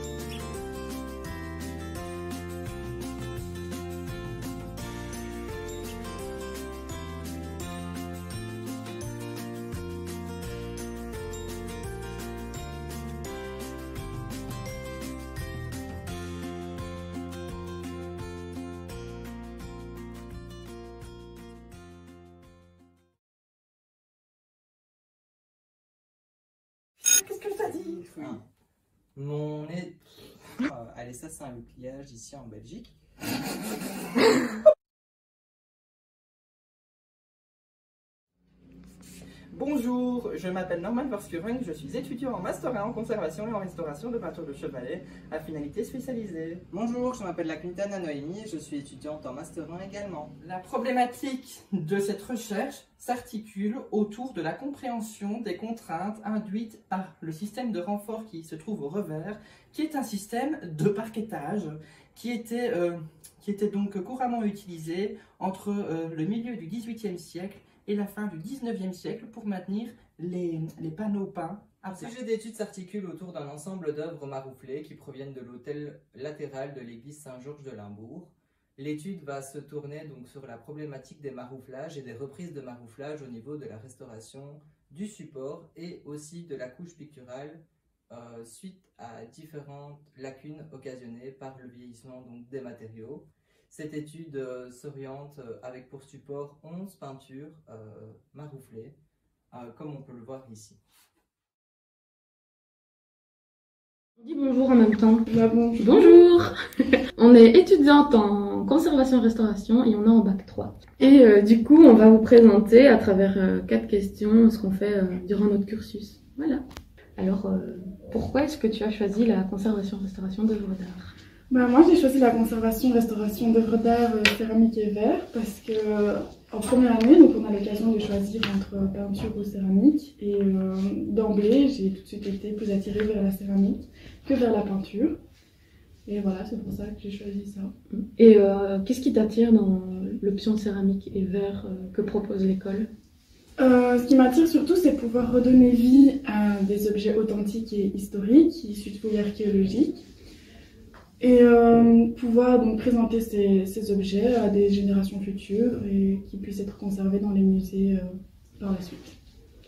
Dit Ah. Mon é- Ah, allez, ça c'est un pliage ici en Belgique. je m'appelle Norman Verskuren, je suis étudiant en Master 1 en conservation et en restauration de peintures de chevalet à finalité spécialisée. Bonjour, je m'appelle la Quintana Noémie et je suis étudiante en Master 1 également. La problématique de cette recherche s'articule autour de la compréhension des contraintes induites par le système de renfort qui se trouve au revers, qui est un système de parquetage qui était, euh, qui était donc couramment utilisé entre euh, le milieu du XVIIIe siècle et la fin du XIXe siècle pour maintenir les, les panneaux peints Le sujet d'étude s'articule autour d'un ensemble d'œuvres marouflées qui proviennent de l'hôtel latéral de l'église Saint-Georges de Limbourg. L'étude va se tourner donc sur la problématique des marouflages et des reprises de marouflage au niveau de la restauration du support et aussi de la couche picturale euh, suite à différentes lacunes occasionnées par le vieillissement donc, des matériaux. Cette étude euh, s'oriente euh, avec pour support 11 peintures euh, marouflées, comme on peut le voir ici. On dit bonjour en même temps. Bonjour On est étudiante en conservation-restauration et on est en bac 3. Et euh, du coup, on va vous présenter à travers euh, quatre questions ce qu'on fait euh, durant notre cursus. Voilà. Alors, euh, pourquoi est-ce que tu as choisi la conservation-restauration d'œuvres d'art? Bah, moi, j'ai choisi la conservation-restauration d'œuvres d'art euh, céramique et verre parce que euh, en première année, donc on a l'occasion de choisir entre peinture ou céramique. Et euh, d'emblée, j'ai tout de suite été plus attirée vers la céramique que vers la peinture. Et voilà, c'est pour ça que j'ai choisi ça. Et euh, qu'est-ce qui t'attire dans l'option céramique et verre euh, que propose l'école? Euh, ce qui m'attire surtout, c'est pouvoir redonner vie à des objets authentiques et historiques, issus de fouilles archéologiques, et euh, pouvoir donc présenter ces, ces objets à des générations futures et qui puissent être conservés dans les musées euh, par la suite.